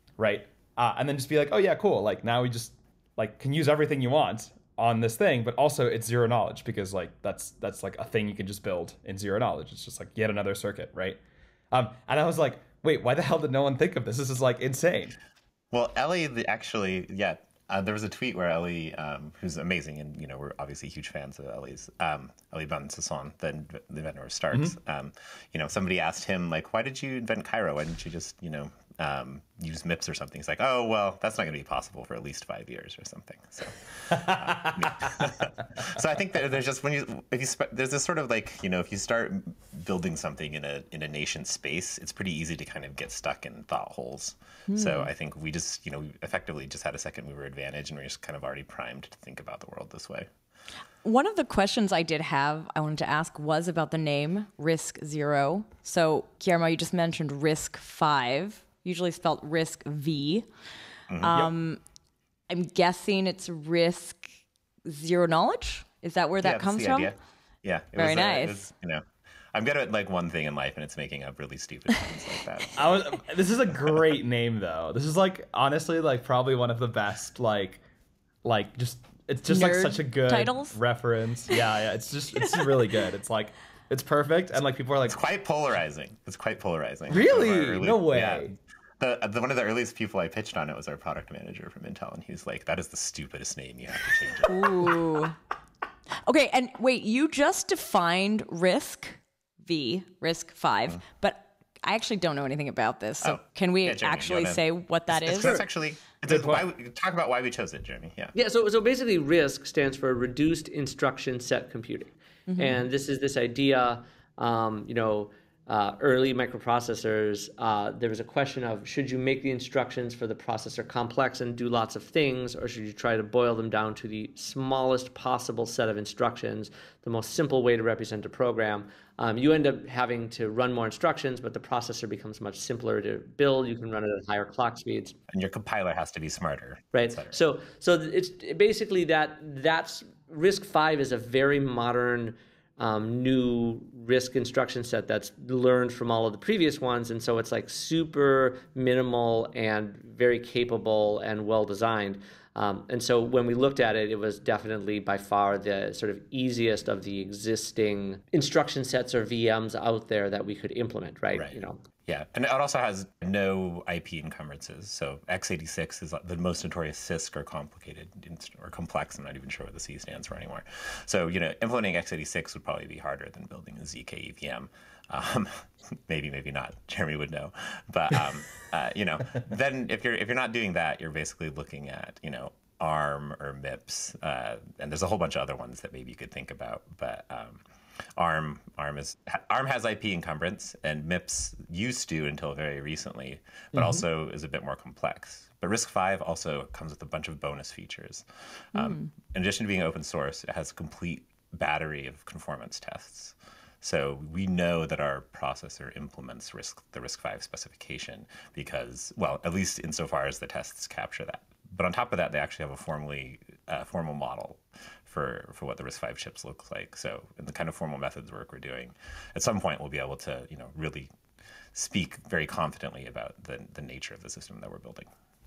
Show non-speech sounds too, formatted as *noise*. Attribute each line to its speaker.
Speaker 1: right? Uh, and then just be like, oh yeah, cool. Like now we just like can use everything you want on this thing, but also it's zero knowledge because like that's that's like a thing you can just build in zero knowledge. It's just like yet another circuit, right? Um, and I was like, wait, why the hell did no one think of this? This is like insane.
Speaker 2: Well, Eli the, actually, yeah, uh, there was a tweet where Eli, um, who's amazing, and you know we're obviously huge fans of Eli's, um, Eli Ben-Sasson, the, the inventor of STARKs. Mm-hmm. Um, you know, somebody asked him like, "Why did you invent Cairo? Why didn't you just, you know, um, use MIPS or something. He's like, oh well, that's not going to be possible for at least five years or something. So, uh, *laughs* so I think that there's just when you if you there's this sort of like you know if you start building something in a in a nation space, it's pretty easy to kind of get stuck in thought holes. Hmm. So I think we just you know we effectively just had a second mover advantage, and we're just kind of already primed to think about the world this way.
Speaker 3: One of the questions I did have, I wanted to ask, was about the name RISC Zero. So, Guillermo, you just mentioned RISC-V usually spelled risk V. Mm-hmm. Um, yep. I'm guessing it's risk zero knowledge. Is that where that
Speaker 2: yeah,
Speaker 3: comes from?
Speaker 2: Idea. Yeah.
Speaker 3: Very was, nice. Uh, was,
Speaker 2: you know, I'm good at like one thing in life, and it's making up really stupid things like that. *laughs*
Speaker 1: I was. This is a great name, though. This is like honestly, like probably one of the best. Like, like just it's just Nerd like such a good
Speaker 3: titles?
Speaker 1: reference. Yeah, yeah. It's just it's *laughs* really good. It's like it's perfect, and like people are like,
Speaker 2: it's quite polarizing. It's quite polarizing.
Speaker 1: Really? Early, no way. Yeah
Speaker 2: the, the, one of the earliest people I pitched on it was our product manager from Intel, and he was like, "That is the stupidest name. You have to change it."
Speaker 3: Ooh. okay, and wait, you just defined risk V, risk 5 mm. but I actually don't know anything about this. So oh, can we yeah, Jeremy, actually say what that
Speaker 2: it's,
Speaker 3: is?
Speaker 2: That's actually it's a, why, talk about why we chose it, Jeremy. Yeah.
Speaker 4: Yeah. So so basically, RISC stands for Reduced Instruction Set Computing, mm-hmm. and this is this idea. Um, you know uh, early microprocessors, uh, there was a question of should you make the instructions for the processor complex and do lots of things, or should you try to boil them down to the smallest possible set of instructions, the most simple way to represent a program? Um, you end up having to run more instructions, but the processor becomes much simpler to build. You can run it at higher clock speeds,
Speaker 2: and your compiler has to be smarter.
Speaker 4: Right. So, so it's basically that. That's RISC-V is a very modern um, new RISC instruction set that's learned from all of the previous ones. And so it's like super minimal and very capable and well designed. Um, and so when we looked at it, it was definitely by far the sort of easiest of the existing instruction sets or VMs out there that we could implement, right?
Speaker 2: right.
Speaker 4: You know.
Speaker 2: Yeah, and it also has no IP encumbrances. So x86 is the most notorious CISC or complicated or complex. I'm not even sure what the C stands for anymore. So you know, implementing x86 would probably be harder than building a ZK EVM. Um, *laughs* maybe, maybe not. Jeremy would know. But um, *laughs* uh, you know, then if you're if you're not doing that, you're basically looking at you know ARM or MIPS, uh, and there's a whole bunch of other ones that maybe you could think about, but. Um, ARM ARM is ARM has IP encumbrance, and MIPS used to until very recently, but mm-hmm. also is a bit more complex. But RISC-V also comes with a bunch of bonus features. Mm. Um, in addition to being open source, it has a complete battery of conformance tests. So we know that our processor implements risk the RISC-V specification because, well, at least insofar as the tests capture that. But on top of that, they actually have a formally uh, formal model for for what the RISC-V chips look like. So in the kind of formal methods work we're doing, at some point we'll be able to you know really speak very confidently about the, the nature of the system that we're building.